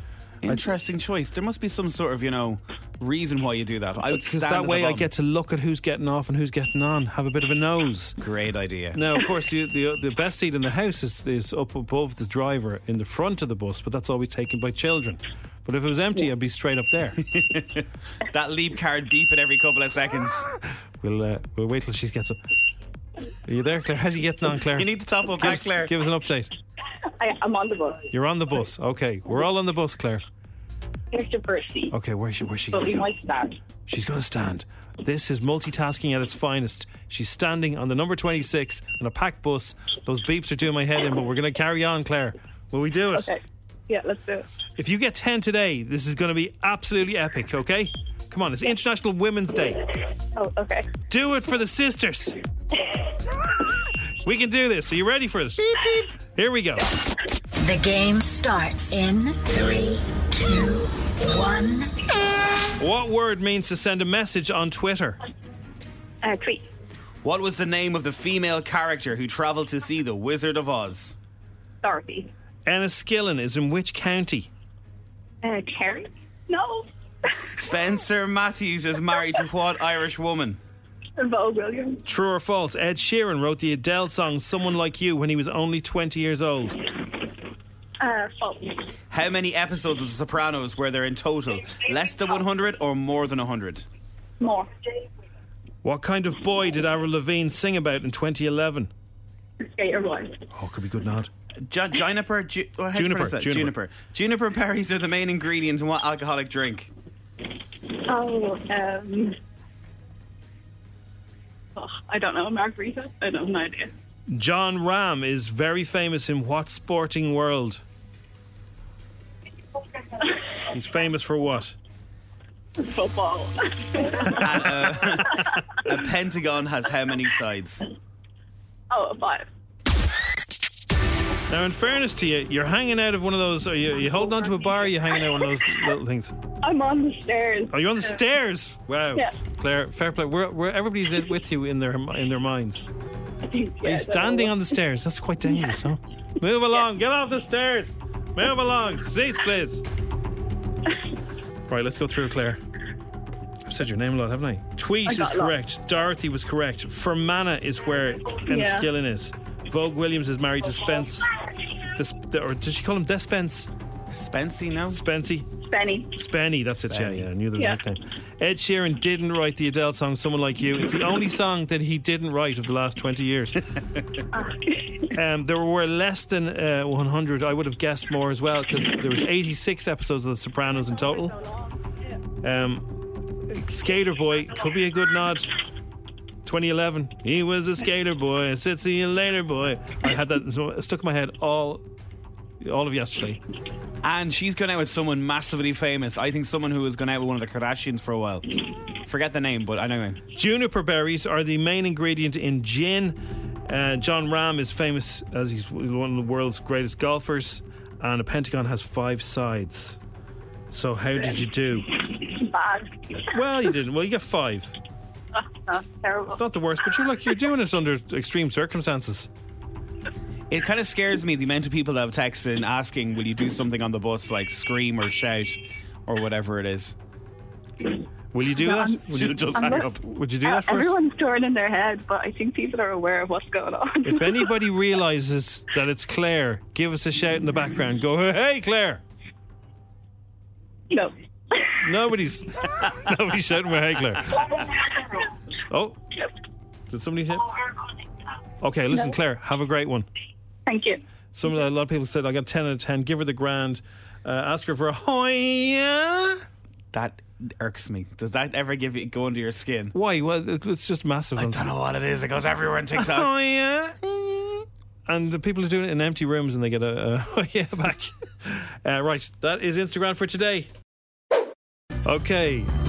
Interesting choice. There must be some sort of, you know, reason why you do that. I would Because stand that the way I bottom. get to look at who's getting off and who's getting on. Have a bit of a nose. Great idea. Now, of course, the, the the best seat in the house is, is up above the driver in the front of the bus, but that's always taken by children. But if it was empty, I'd be straight up there. that leap card beep at every couple of seconds. we'll uh, we'll wait till she gets up. Are you there, Claire? How How's you getting on, Claire? You need to top up give that, us, Claire. Give us an update. I, I'm on the bus. You're on the bus. Okay, we're all on the bus, Claire. Here's the first seat. Okay, where's she? Where's she But going we go? might stand. She's going to stand. This is multitasking at its finest. She's standing on the number 26 in a packed bus. Those beeps are doing my head in, but we're going to carry on, Claire. Will we do it? Okay. Yeah, let's do it. If you get 10 today, this is going to be absolutely epic, okay? Come on, it's International Women's Day. Oh, okay. Do it for the sisters. we can do this. Are you ready for this? Beep, beep. Here we go. The game starts in three, two, one. What word means to send a message on Twitter? Uh, tweet. What was the name of the female character who travelled to see the Wizard of Oz? Dorothy. Enniskillen is in which county? Uh, Terry? No. Spencer Matthews is married to what Irish woman? Vogue Williams. True or false? Ed Sheeran wrote the Adele song Someone Like You when he was only 20 years old. Uh, false. How many episodes of The Sopranos were there in total? Less than 100 or more than 100? More. What kind of boy did Avril Lavigne sing about in 2011? Skater boy. Oh, could be good nod. Ju- juniper? Ju- oh, how'd Juniper, juniper. Juniper. Juniper berries are the main ingredient in what alcoholic drink? Oh, um. Oh, I don't know. Margarita? I don't have no idea. Jon Rahm is very famous in what sporting world? He's famous for what? Football. A pentagon has how many sides? oh, a five. Now, in fairness to you, you're hanging out of one of those. Are you, are you holding onto a bar? Or are you hanging out one of those little things? I'm on the stairs. Oh, you're on the Uh, stairs. Wow, Yeah. Claire, fair play. We're, we're, everybody's in- with you in their in their minds. Are yeah, you standing on the stairs? That's quite dangerous, huh? Move along. Get off the stairs. Move along. Seats, please. Right, let's go through, Claire. I've said your name a lot, haven't I? Tweet I is got a lot. correct. Dorothy was correct. Fermanagh is where Enniskillen is. Vogue Williams is married to Spence. This, or did she call him Despence? Spency, now? Spency. Benny. Spenny, that's it, yeah, Spenny. yeah. I knew there was Yeah. a nickname. Ed Sheeran didn't write the Adele song Someone Like You. It's the only song that he didn't write of the last 20 years. um, there were less than uh, 100. I would have guessed more as well because there was 86 episodes of The Sopranos in total. Um, Skater Boy could be a good nod. 2011. He was a skater boy. I said, "See you later, boy." I had that stuck in my head all, all of yesterday. And she's gone out with someone massively famous. I think someone who has gone out with one of the Kardashians for a while. Forget the name, but I know him. Juniper berries are the main ingredient in gin. Uh, Jon Rahm is famous as he's one of the world's greatest golfers, and a pentagon has five sides. So how did you do? Bad. Well, you didn't. Well, you got five. Oh, terrible. It's not the worst, but you're like you're doing it under extreme circumstances. It kind of scares me the amount of people that have texted in asking, "Will you do something on the bus, like scream or shout, or whatever it is?" Will you do No, that? I'm- Would you, just I'm not- up. would you do Uh, that for us? everyone's turning their head, but I think people are aware of what's going on. If anybody realizes that it's Claire, give us a shout in the background. Go, hey, Claire. no. Nobody's nobody's shouting with hey, Claire. Oh, did somebody hit? Okay, listen, No. Claire, have a great one. Thank you. Some a lot of people said I got ten out of ten. Give her the grand. Uh, ask her for a hoya. That irks me. Does that ever give you go under your skin? Why? Well, it- it's just massive. I don't know what it is. It goes everywhere on TikTok. Oh yeah. And the people are doing it in empty rooms and they get a, a oh yeah back. Uh, right, that is Instagram for today. Okay.